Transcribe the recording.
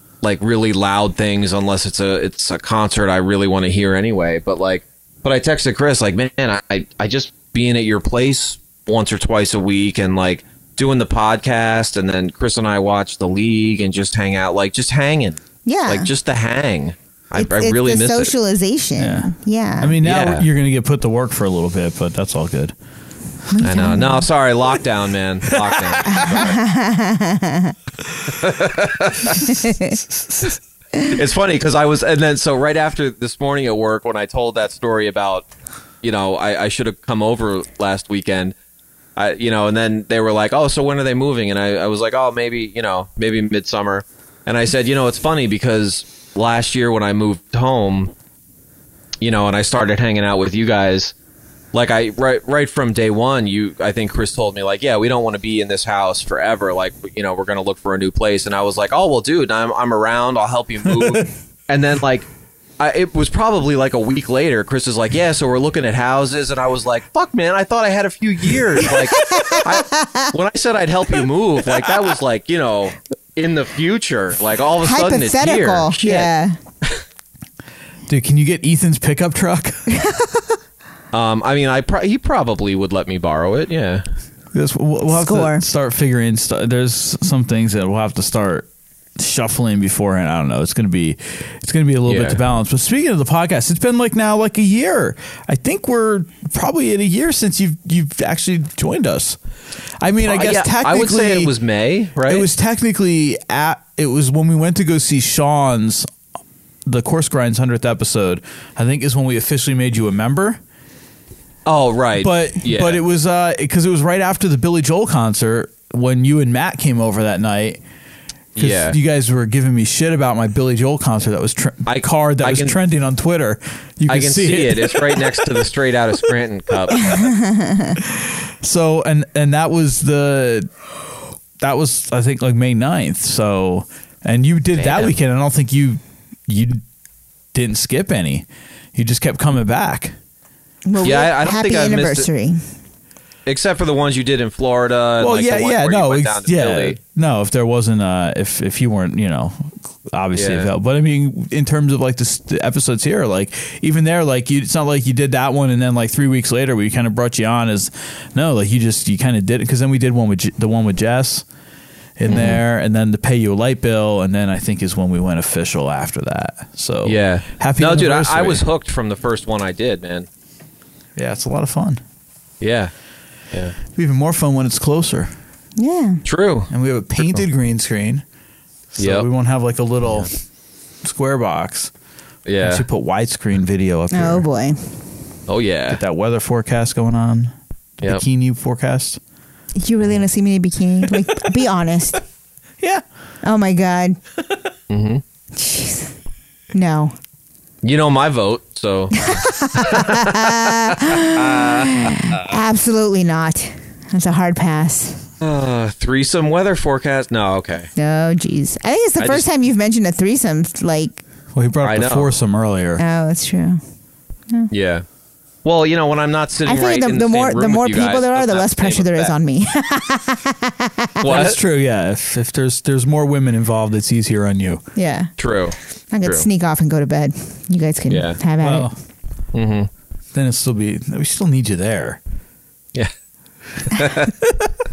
like really loud things unless it's a it's a concert I really want to hear anyway. But like but I texted Chris like man I I just being at your place once or twice a week and like doing the podcast and then Chris and I watch the league and just hang out like just hanging Yeah. like just the hang. I, It's- I it's really the miss it. socialization. Yeah. Yeah. I mean, now yeah. you're going to get put to work for a little bit, but that's all good. I know. No, sorry, lockdown, man. Lockdown. it's funny because I was, and then so right after this morning at work, when I told that story about, you know, I, I should have come over last weekend. I, you know, and then they were like, "Oh, so when are they moving?" And I, I was like, "Oh, maybe, you know, maybe midsummer." And I said, "You know, it's funny because last year when I moved home, you know, and I started hanging out with you guys, like I right right from day one, you I think Chris told me like, yeah, we don't want to be in this house forever. Like, you know, we're gonna look for a new place. And I was like, oh well, dude, I'm I'm around. I'll help you move. and then like, I, it was probably like a week later. Chris is like, yeah, so we're looking at houses, and I was like, fuck, man, I thought I had a few years. Like, I, when I said I'd help you move, like that was like you know. In the future, like all of a sudden, it's hypothetical. here. Shit. yeah. Dude, can you get Ethan's pickup truck? Um, I mean, I pro- he probably would let me borrow it. Yeah. Yes, we'll we'll have Score. to start figuring. St- there's some things that we'll have to start shuffling beforehand. I don't know. It's gonna be, it's gonna be a little Yeah. bit to balance. But speaking of the podcast, it's been like now like a year. I think we're probably at a year since you've you've actually joined us. I mean, I Uh, guess yeah, technically I would say it was May, right? It was technically at. It was when we went to go see Sean's, the Course Grinds hundredth episode. I think is when we officially made you a member. Oh, right. But yeah. but it was because it was right after the Billy Joel concert when you and Matt came over that night. 'Cause Yeah. you guys were giving me shit about my Billy Joel concert that was tre- I- card that I was can- trending on Twitter. You can, I can see, it. It's right next to the Straight Out of Scranton cup. So and and that was the that was I think like May 9th. So and you did that Damn. weekend. I don't think you you didn't skip any. You just kept coming back. Well, Yeah, we're- I- I don't happy think I've missed it. anniversary. except for the ones you did in Florida. and, Well, like, the yeah, one yeah, where you no, went ex- down to yeah, Philly. no. If there wasn't, uh, if if you weren't, you know, obviously Yeah. available. But I mean, in terms of like this, the episodes here, like even there, like you, it's not like you did that one and then like three weeks later we kind of brought you on as no, like you just you kind of did it because then we did one with J- the one with Jess in Mm-hmm. there, and then the pay you a light bill, and then I think is when we went official after that. So Yeah. happy no, dude, I, I anniversary. was hooked from the first one I did, man. yeah, it's a lot of fun. Yeah. It'd be even more fun when it's closer. Yeah. True. and we have a painted green screen. So Yep. we won't have like a little square box. Yeah. Actually put widescreen video up Oh here. boy. Oh yeah. That weather forecast going on. The Yep. Bikini forecast. You really want to see me in a bikini? Like, be honest. Yeah. Oh my god. Mm-hmm. No. You know my vote, so Absolutely not. That's a hard pass. uh, threesome weather forecast. No, okay. Oh jeez. I think it's the I first just- time you've mentioned a threesome. Like, Well, he brought I up the know. foursome earlier. oh, that's true. Yeah. Well, you know when I'm not sitting I feel right like the, in the same more room the with more you people guys, there are, the I'm less not saying pressure there is that. on me. What? That's true. Yeah. If, if there's there's more women involved, it's easier on you. yeah. True. I could True. sneak off and go to bed. You guys can Yeah. have at Well, it. Mm-hmm. then it still be we still need you there. Yeah.